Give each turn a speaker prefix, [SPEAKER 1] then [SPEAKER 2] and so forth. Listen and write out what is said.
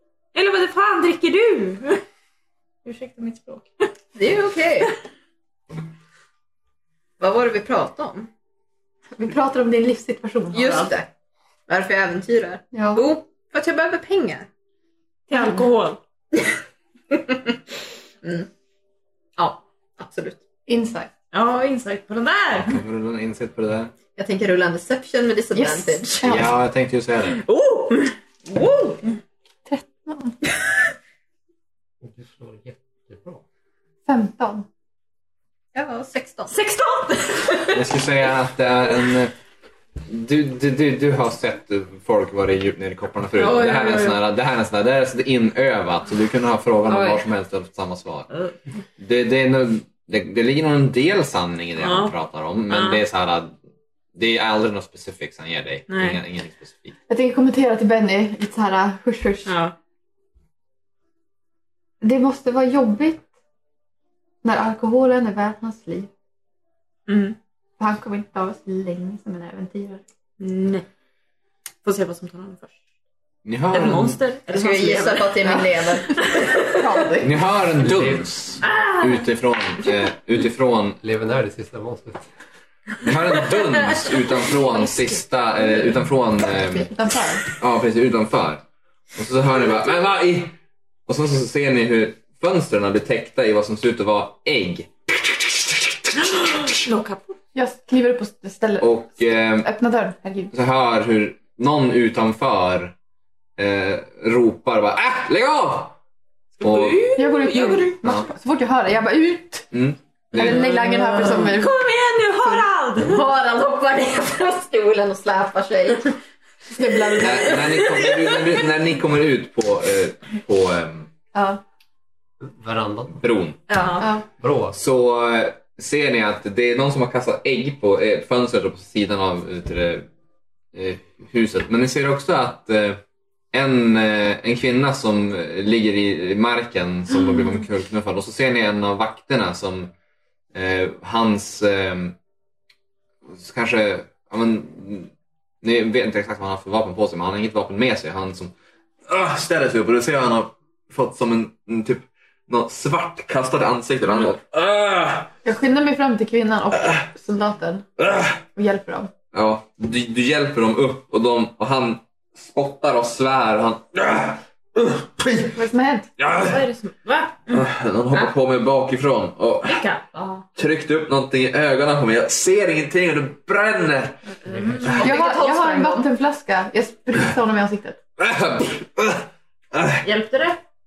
[SPEAKER 1] Eller vad fan dricker du? Ursäkta mitt språk.
[SPEAKER 2] Det är okej. Vad var det vi pratade om?
[SPEAKER 3] Vi pratar om din livssituation.
[SPEAKER 2] Just det. Varför jag äventyrar.
[SPEAKER 3] Ja.
[SPEAKER 2] Jo, för att jag behöver pengar.
[SPEAKER 1] Till alkohol.
[SPEAKER 2] Ja, absolut.
[SPEAKER 3] Insight.
[SPEAKER 1] Ja, insikt på den där.
[SPEAKER 4] Har du någon insikt på det där?
[SPEAKER 2] Jag tänker rulla en deception med disadvantage.
[SPEAKER 3] Yes. Ja.
[SPEAKER 4] Ja, jag tänkte ju säga det.
[SPEAKER 1] Oh!
[SPEAKER 2] Wow.
[SPEAKER 5] Du slår jättebra.
[SPEAKER 3] 15.
[SPEAKER 2] Ja, 16.
[SPEAKER 1] 16!
[SPEAKER 4] Jag skulle säga att det är en... eh, Du, du, du, du har sett eh, folk vara djupt nere i kopparna förut.
[SPEAKER 1] Ja, ja,
[SPEAKER 4] det här är en
[SPEAKER 1] ja,
[SPEAKER 4] sån här, det här är en sån här, det här är så inövat. Så du kunde ha frågan om
[SPEAKER 1] Oj.
[SPEAKER 4] var som helst och fått samma svar. Det, det, är nog, det, det ligger nog en del sanning i det
[SPEAKER 1] Ja.
[SPEAKER 4] han pratar om. Men
[SPEAKER 1] Ja.
[SPEAKER 4] det är så här, att det är aldrig något specifikt han ger dig.
[SPEAKER 1] Nej.
[SPEAKER 4] Ingen, ingen specifik.
[SPEAKER 3] Jag tänker kommentera till Benny lite så här husch husch.
[SPEAKER 1] Ja.
[SPEAKER 3] Det måste vara jobbigt när alkoholen är värt hans liv.
[SPEAKER 1] Mm.
[SPEAKER 3] För han kommer inte av sig länge som en äventyrare.
[SPEAKER 1] Nej. Får se vad som tar honom först.
[SPEAKER 4] Ni hör,
[SPEAKER 1] Är det
[SPEAKER 4] en,
[SPEAKER 1] monster? Är det
[SPEAKER 2] Jag ska
[SPEAKER 1] hans
[SPEAKER 2] gissa
[SPEAKER 1] lever?
[SPEAKER 2] på att det är min lever.
[SPEAKER 4] ni hör en duns
[SPEAKER 1] Ah!
[SPEAKER 4] utifrån, eh, utifrån
[SPEAKER 5] Leven är det sista monstret.
[SPEAKER 4] Vi har en duns utanfrån sista, eh, utanfrån, eh,
[SPEAKER 3] Utanför.
[SPEAKER 4] ja precis utanför. Och så hör ni bara, men vad i... Och sen så ser ni hur fönstren blir täckta i vad som ser ut att vara ägg.
[SPEAKER 1] Locka på.
[SPEAKER 3] Jag kliver upp på stället.
[SPEAKER 4] Och eh,
[SPEAKER 3] Öppna dörren. Herregud.
[SPEAKER 4] så hör hur någon utanför eh, ropar bara, äh, lägg av! Och,
[SPEAKER 3] Jag går ut
[SPEAKER 1] Jag går
[SPEAKER 3] nu.
[SPEAKER 1] ut.
[SPEAKER 3] Mars- Så fort jag hör det, jag bara ut!
[SPEAKER 4] mm,
[SPEAKER 3] Eller
[SPEAKER 4] det,
[SPEAKER 3] Leila Angelhöfer som är...
[SPEAKER 1] Kom igen nu Harald!
[SPEAKER 2] Harald hoppar ner från stolen och släpar sig.
[SPEAKER 3] snubblar.
[SPEAKER 4] när, när, ni kommer, när, ni- när ni kommer ut på, eh, på eh,
[SPEAKER 3] Ja.
[SPEAKER 5] Verandan.
[SPEAKER 4] bron
[SPEAKER 1] Ja.
[SPEAKER 3] ja.
[SPEAKER 5] Bra.
[SPEAKER 4] så eh, ser ni att det är någon som har kastat ägg på eh, fönstret och på sidan av vet du det, eh, huset. Men ni ser också att eh, en, eh, en kvinna som eh, ligger i i marken som har blivit omkullknuffad och så ser ni en av vakterna som eh, hans eh, kanske, ja men ni vet inte exakt vad han har för vapen på sig men han har inget vapen med sig. Han som ah, ställer sig upp och då ser jag han har fått som en, en typ något svart kastat i ansiktet. Han bara, "Ah!"
[SPEAKER 3] Jag skyndar mig fram till kvinnan och soldaten och hjälper dem.
[SPEAKER 4] Ja, du, du hjälper dem upp och, de, och han spottar och svär. Och han, "Ah! Uh, fy!
[SPEAKER 3] Vad är det som har hänt?
[SPEAKER 4] Ah!"
[SPEAKER 1] Vad är det som... Va?
[SPEAKER 4] Ah, Någon hoppar på mig bakifrån och
[SPEAKER 1] Vilka? Ja.
[SPEAKER 4] tryckte upp någonting i ögonen på mig. Jag ser ingenting och det bränner.
[SPEAKER 3] Jag har,
[SPEAKER 2] Vilket håll
[SPEAKER 3] jag har en
[SPEAKER 2] sprang de?
[SPEAKER 3] vattenflaska. Jag sprutar honom i ansiktet.
[SPEAKER 4] Ah, ah, ah.
[SPEAKER 1] Hjälpte det?